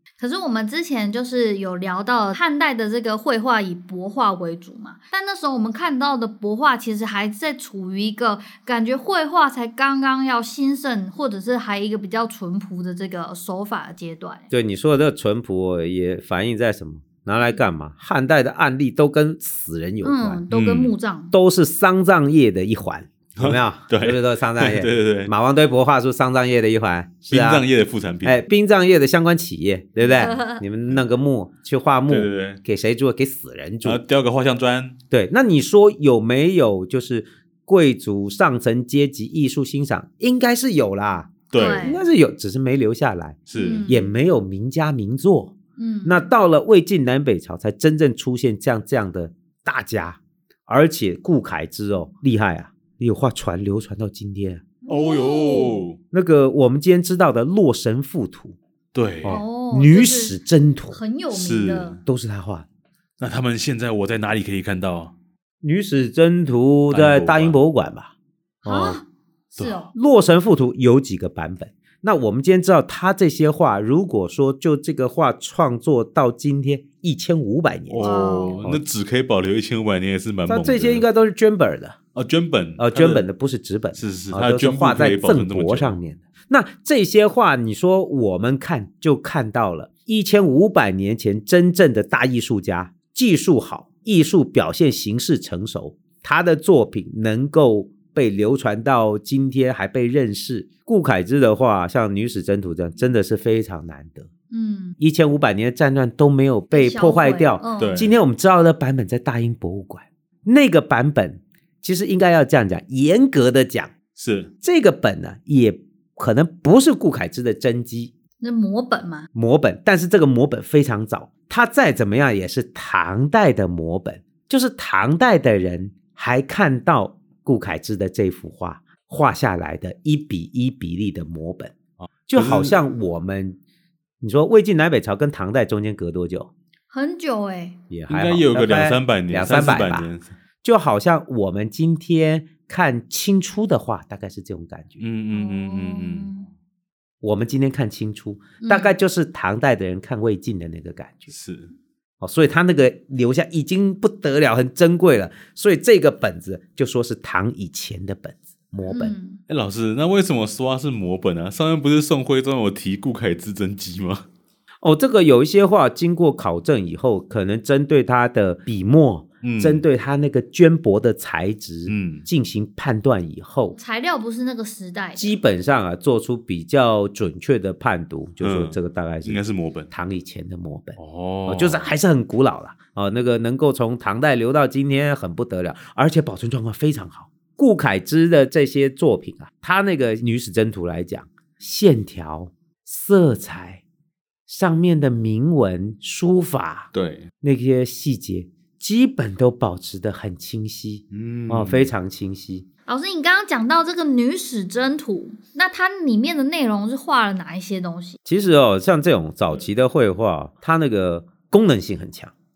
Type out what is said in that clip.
可是我们之前就是有聊到汉代的这个绘画以帛画为主嘛，但那时候我们看到的帛画其实还在处于一个感觉绘画才刚刚要兴盛，或者是还一个比较淳朴的这个手法的阶段。对你说的这个淳朴，也反映在什么？拿来干嘛？汉代的案例都跟死人有关，嗯，都跟嗯墓葬，都是丧葬业的 一环，有没有？对是不是都是丧葬对 业？对对，马王堆帛画是不是丧葬业的一环，是殡啊葬。业的副产品，哎，殡葬业的相关企业，对不对？ 你们弄个墓去画墓，对对啊对，给谁住？给死人住然。后雕个画像砖，对，那你说有没有就是贵族上层阶级艺术欣赏？应该是有啦，对对，应该是有，只是没留下来，是嗯也没有名家名作。嗯，那到了魏晋南北朝，才真正出现这样这样的大家，而且顾恺之哦，厉害啊，有画传流传到今天啊。哦哟，那个我们今天知道的《洛神赋图对，哦》，女史箴图就是》很有名是的，。都是他画的。那他们现在我在哪里可以看到？女史箴图在大大英英博物馆吧？哦啊，是哦，洛神赋图有几个版本？那我们今天知道他这些画，如果说就这个画创作到今天一千五百年，哦，那只可以保留一千五百年，也是蛮那猛的。这些应该都是捐本儿的，哦，捐本呃，捐本的，不是纸本，是是是啊它的都是绢布画可在以保存赠这么久帛上面的。那这些画，你说我们看就看到了一千五百年前真正的大艺术家，技术好，艺术表现形式成熟，他的作品能够被流传到今天，还被认识。顾恺之的画，像《女史箴图》这样，真的是非常难得。嗯，一千五百年的战乱都没有被破坏掉，销毁对今天我们知道的版本在大英博物馆，那个版本其实应该要这样讲，严格的讲，是这个本呢也可能不是顾恺之的真迹那摹本嘛，摹本，但是这个摹本非常早，它再怎么样也是唐代的摹本，就是唐代的人还看到顾恺之的这幅画画下来的一比一比例的摹本，哦就好像我们你说魏晋南北朝跟唐代中间隔多久？很久哎，也还应好该也有个大概两三百年，两三三四百百吧。年，就好像我们今天看清初的画，大概是这种感觉。嗯嗯哦嗯嗯嗯，我们今天看清初，嗯大概就是唐代的人看魏晋的那个感觉、是哦，所以他那个留下已经不得了，很珍贵了。所以这个本子就说是唐以前的本子，摹本。嗯哎，老师，那为什么说它是摹本啊？上面不是宋徽宗有提顾恺之真迹 吗？哦，这个有一些画经过考证以后，可能针对他的笔墨，嗯，针，对他那个绢帛的材质，嗯进行判断以后，材料不是那个时代的，基本上啊，做出比较准确的判读，就说这个大概嗯是应该是摹本。唐以前的摹本，哦哦，就是还是很古老了哦。那个能够从唐代留到今天，很不得了，而且保存状况呃非常好。顾恺之的这些作品啊，他那个《女史箴图》来讲，线条、色彩、上面的铭文、书法对，那些细节，基本都保持得很清晰嗯哦，非常清晰。老师，你刚刚讲到这个《女史箴图》，那它里面的内容是画了哪一些东西？其实哦，像这种早期的绘画，它那个功能性很强。